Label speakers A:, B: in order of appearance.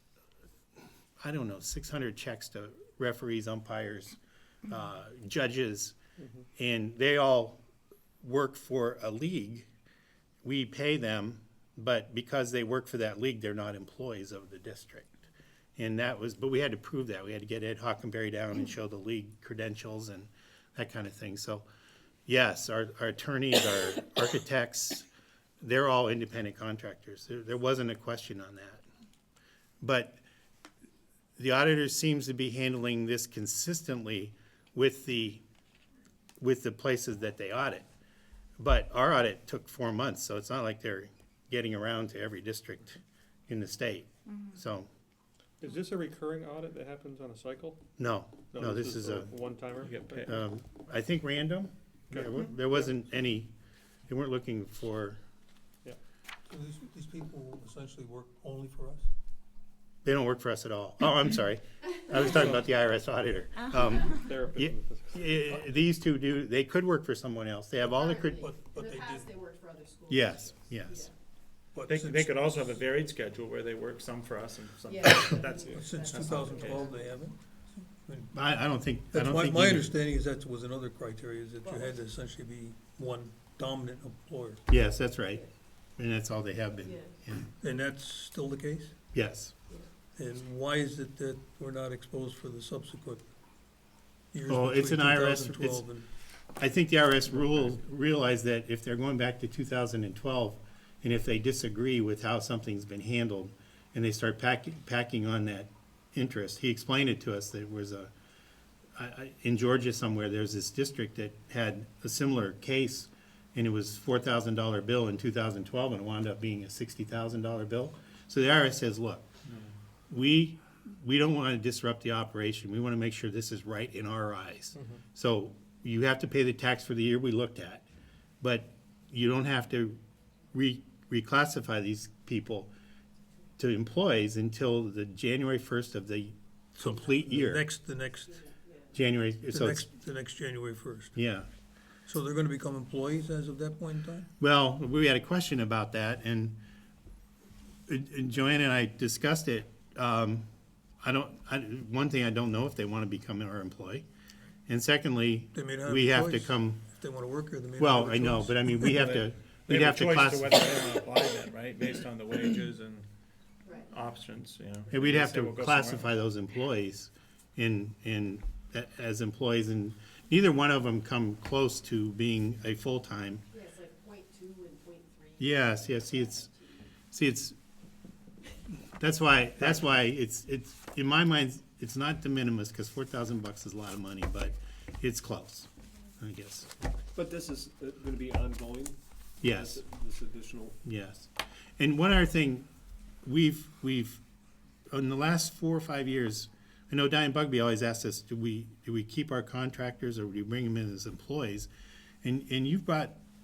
A: I don't know, six hundred checks to referees, umpires, uh, judges, and they all work for a league. We pay them, but because they work for that league, they're not employees of the district. And that was, but we had to prove that. We had to get Ed Hockenberry down and show the league credentials and that kind of thing. So, yes, our, our attorneys, our architects, they're all independent contractors. There, there wasn't a question on that. But the auditor seems to be handling this consistently with the, with the places that they audit. But our audit took four months, so it's not like they're getting around to every district in the state. So,
B: Is this a recurring audit that happens on a cycle? Oh,
A: no, no, this is a,
B: One timer?
C: You get paid.
A: um, I think random. There wa- there wasn't any, they weren't looking for,
D: So these, these people essentially work only for us?
A: they don't work for us at all. Oh, I'm sorry. I was talking about the IRS auditor. Um,
B: Therapist.
A: Yeah.
B: in the physical-
A: Eh, These two do, they could work for someone else. They have all the, cred-
D: But, but
E: In
D: they
E: the past,
D: did,
E: they worked for other schools.
A: yes, yes.
D: but
C: They,
D: since.
C: they could also have a varied schedule where they work some for us and some,
E: Yeah.
C: that's,
D: Since two
C: That's not the
D: thousand
C: case.
D: twelve, they haven't?
A: I, I don't think, I
D: That's
A: don't
D: my,
A: think.
D: my
A: either.
D: understanding is that was another criteria, is that you had to essentially be one dominant employer,
A: Yes, that's right. And that's all they have been.
E: Yeah.
D: and that's still the case?
A: Yes.
D: And why is it that we're not exposed for the subsequent years
A: Oh,
D: between
A: it's
D: two
A: an IRS
D: thousand twelve and?
A: I think the IRS rule realized that if they're going back to two thousand and twelve, and if they disagree with how something's been handled, and they start packing, packing on that interest, he explained it to us that it was a, I, I, in Georgia somewhere, there's this district that had a similar case, and it was four thousand dollar bill in two thousand twelve, and it wound up being a sixty thousand dollar bill. So the IRS says, look,
D: Mm-hmm.
A: we, we don't want to disrupt the operation. We want to make sure this is right in our eyes.
D: Mm-hmm.
A: So you have to pay the tax for the year we looked at, but you don't have to re, reclassify these people to employees until the January first of the complete
D: The
A: year.
D: next, the next,
A: January,
D: the
A: so it's,
D: next, the next January first.
A: yeah.
D: So they're gonna become employees as of that point in time?
A: Well, we had a question about that, and uh, uh, Joanne and I discussed it. Um, I don't, I, one thing, I don't know if they want to become our employee. And secondly,
D: They may not have
A: we
D: a
A: have to
D: choice.
A: come,
D: If they wanna work here, they may not have
A: well,
D: a
A: I know,
D: choice.
A: but I mean, we have to,
C: they
A: we'd
C: have
A: have
C: a
A: to
C: choice to
A: class,
C: whether they want to apply that, right, based on the wages and
E: Right.
C: options, you know.
A: and we'd
C: They
A: have
C: say
A: to
C: we'll go somewhere
A: classify those employees in, in, a- as employees, and neither one of them come close to being a full-time
E: Yeah, it's like point two and point three.
A: Yes, yes, see, it's, see, it's, that's why, that's why it's, it's, in my mind, it's not de minimis, because four thousand bucks is a lot of money, but it's close, I guess.
F: But this is uh, gonna be ongoing?
A: Yes,
F: This additional,
A: yes. And one other thing, we've, we've, in the last four or five years, I know Diane Bugby always asks us, do we, do we keep our contractors or do we bring them in as employees? And, and you've brought